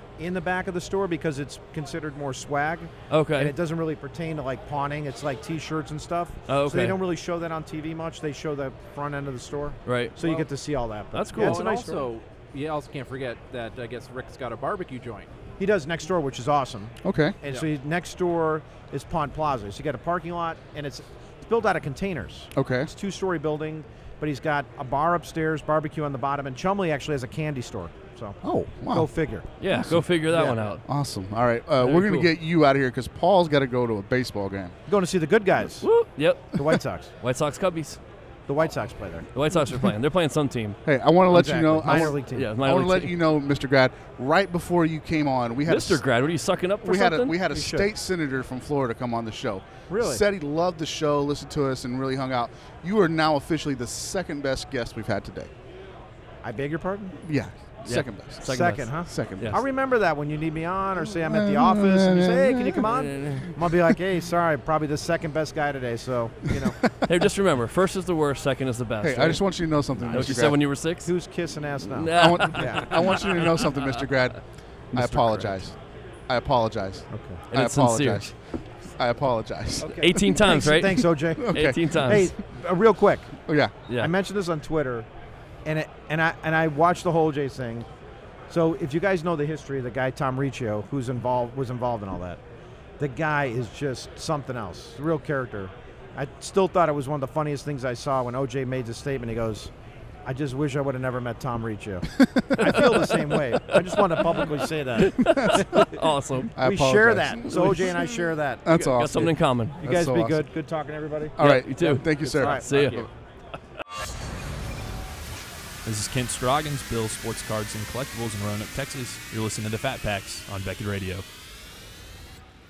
in the back of the store because it's considered more swag. Okay. And it doesn't really pertain to like pawning. It's like T-shirts and stuff. Oh, So they okay. don't really show that on TV much. They show the front end of the store. Right. So you get to see all that. but yeah, Well, it's a Oh, and nice also, store. you also can't forget that I guess Rick's got a barbecue joint. He does next door, which is awesome. Okay. And Yeah. so next door is Pond Plaza. So you got a parking lot, and it's, it's built out of containers. Okay. It's a two-story building, but he's got a bar upstairs, barbecue on the bottom, and Chumley actually has a candy store. So oh, wow. go figure. Yeah, go figure that Yeah. one out. Awesome. All right, uh, Very we're gonna cool. get you out of here because Paul's got to go to a baseball game. Going to see the good guys. Woo. Yep. The White Sox. White Sox Cubbies. The White Sox play there. The White Sox are playing. They're playing some team. Hey, I want to let you know. I Minor wanna- league team. Yeah, I minor want to league let team. you know, Mr. Grad. Right before you came on, we had a s- Mr. Grad, what are you sucking up for we had a, something? we had a You should. state senator from Florida come on the show. Really? Said he loved the show, listened to us, and really hung out. You are now officially the second best guest we've had today. I beg your pardon? Yeah, second best. Second, huh? Second best. I remember that when you need me on or say I'm at the office and you say, hey, can you come on? I'm going to be like, hey, sorry, probably the second best guy today. So, you know. Hey, just remember, first is the worst, second is the best. Hey, I right? just want you to know something, Know what Mr. you said Grad. when you were six? Who's kissing ass now? I want, I want you to know something, Mr. Grad. I apologize. I apologize. Okay. And I it's sincere. apologize. I apologize. Okay. times, Thanks- right? Thanks, OJ. 18 times. Hey, uh, real quick. yeah. Yeah. I mentioned this on Twitter, and it, and I and I watched the whole OJ thing. So if you guys know the history of the guy Tom Riccio, who's involved was involved in all that, the guy is just something else. Real character. I still thought it was one of the funniest things I saw when OJ made the statement. He goes. I just wish I would have never met Tom Riccio. I feel the same way. I just want to publicly say that. awesome. I we share apologize. that. So OJ and I share that. That's all. awesome. You That's guys so be awesome. good. Good talking to everybody. All right. you too. Thank you, sir. All right. See ya. This is Kent Scroggins, Bill Sports Cards and Collectibles in Roanoke, Texas. You're listening to the Fat Packs on Beckett Radio.